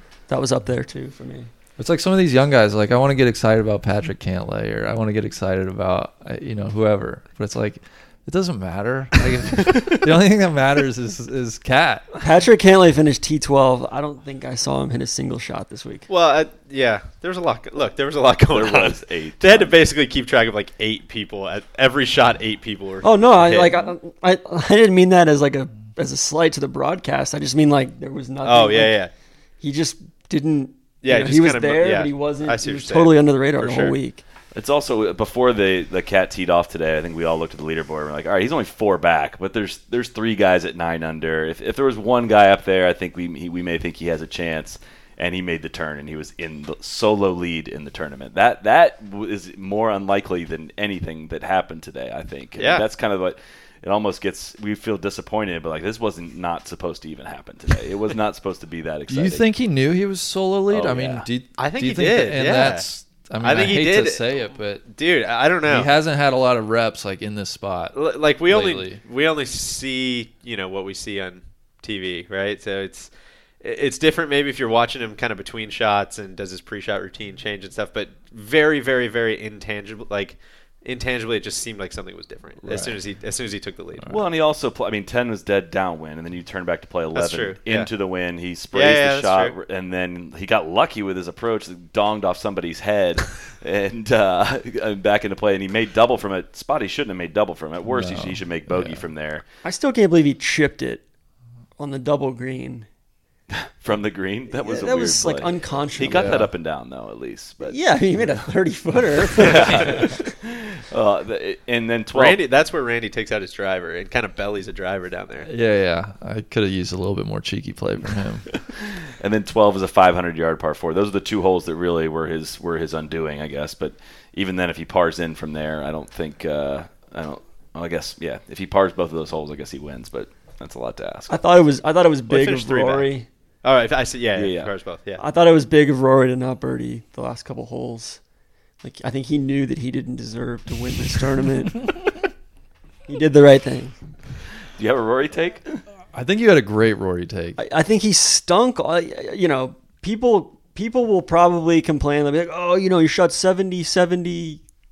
That was up there too for me. it's like some of these young guys. Like I want to get excited about Patrick Cantlay, or I want to get excited about uh, you know whoever. But it's like it doesn't matter. Like if, the only thing that matters is is cat. Patrick Cantlay finished T12. I don't think I saw him hit a single shot this week. Well, I, yeah, there was a lot. Look, there was a lot going There on. was a They had to ton. basically keep track of like eight people at every shot. Eight people were. Oh no, I hit. like I, I I didn't mean that as like a as a slight to the broadcast. I just mean like there was nothing. Oh like, yeah, yeah. He just didn't. Yeah, Yeah, he just he was kinda mo- there, yeah. but he wasn't. I see he what was you're saying. totally under the radar For the sure. whole week. It's also before the the cat teed off today. I think we all looked at the leaderboard. and We're like, all right, he's only four back, but there's there's three guys at nine under. If, if there was one guy up there, I think we he, we may think he has a chance. And he made the turn, and he was in the solo lead in the tournament. That that w- is more unlikely than anything that happened today. I think. Yeah. that's kind of what it almost gets. We feel disappointed, but like this wasn't not supposed to even happen today. It was not supposed to be that Do exciting. you think he knew he was solo lead? Oh, I mean, yeah. do, I think do you he did, that- and yeah. that's. I mean, I, I think he hate did. to say it, but Dude, I I don't know. he hasn't had a lot of reps like in this spot. L- like we only lately. we only see you know what we see on TV, right? So it's it's different maybe if you're watching him kind of between shots and does his pre-shot routine change and stuff, but very very very intangible like intangibly it just seemed like something was different as soon as he as soon as he took the lead. Well, and he also, pl- I mean, 10 was dead downwind, and then you turn back to play 11 true, yeah. into the win. He sprays Yeah, yeah, the that's shot, true. and then he got lucky with his approach, that donged off somebody's head, and, uh, and back into play. And he made double from it. Spot he shouldn't have made double from. At worst, he, should, he should make bogey from there, I still can't believe he chipped it on the double green. from the green. That was Yeah, a that weird was, like, play. unconscionable. He got that up and down though, at least. But Yeah, he made a 30 footer. uh, the, and then 12. Randy, that's where Randy takes out his driver and kind of bellies a driver down there. Yeah, yeah. I could have used a little bit more cheeky play from him. and then 12 is a 500 yard par four. Those are the two holes that really were his were his undoing, I guess. But even then, if he pars in from there, I don't think uh, I don't. Well, I guess yeah. If he pars both of those holes, I guess he wins. But that's a lot to ask. I thought it was I thought it was big finished of three back. Rory All right, Oh, I see. Yeah, yeah, Yeah, yeah. covers both. Yeah, I thought it was big of Rory to not birdie the last couple holes. Like I think he knew that he didn't deserve to win this tournament. he did the right thing. Do you have a Rory take? I think you had a great Rory take. I, I think he stunk. I- You know, people people will probably complain. They'll be like, "Oh, you know, you shot 70, 70.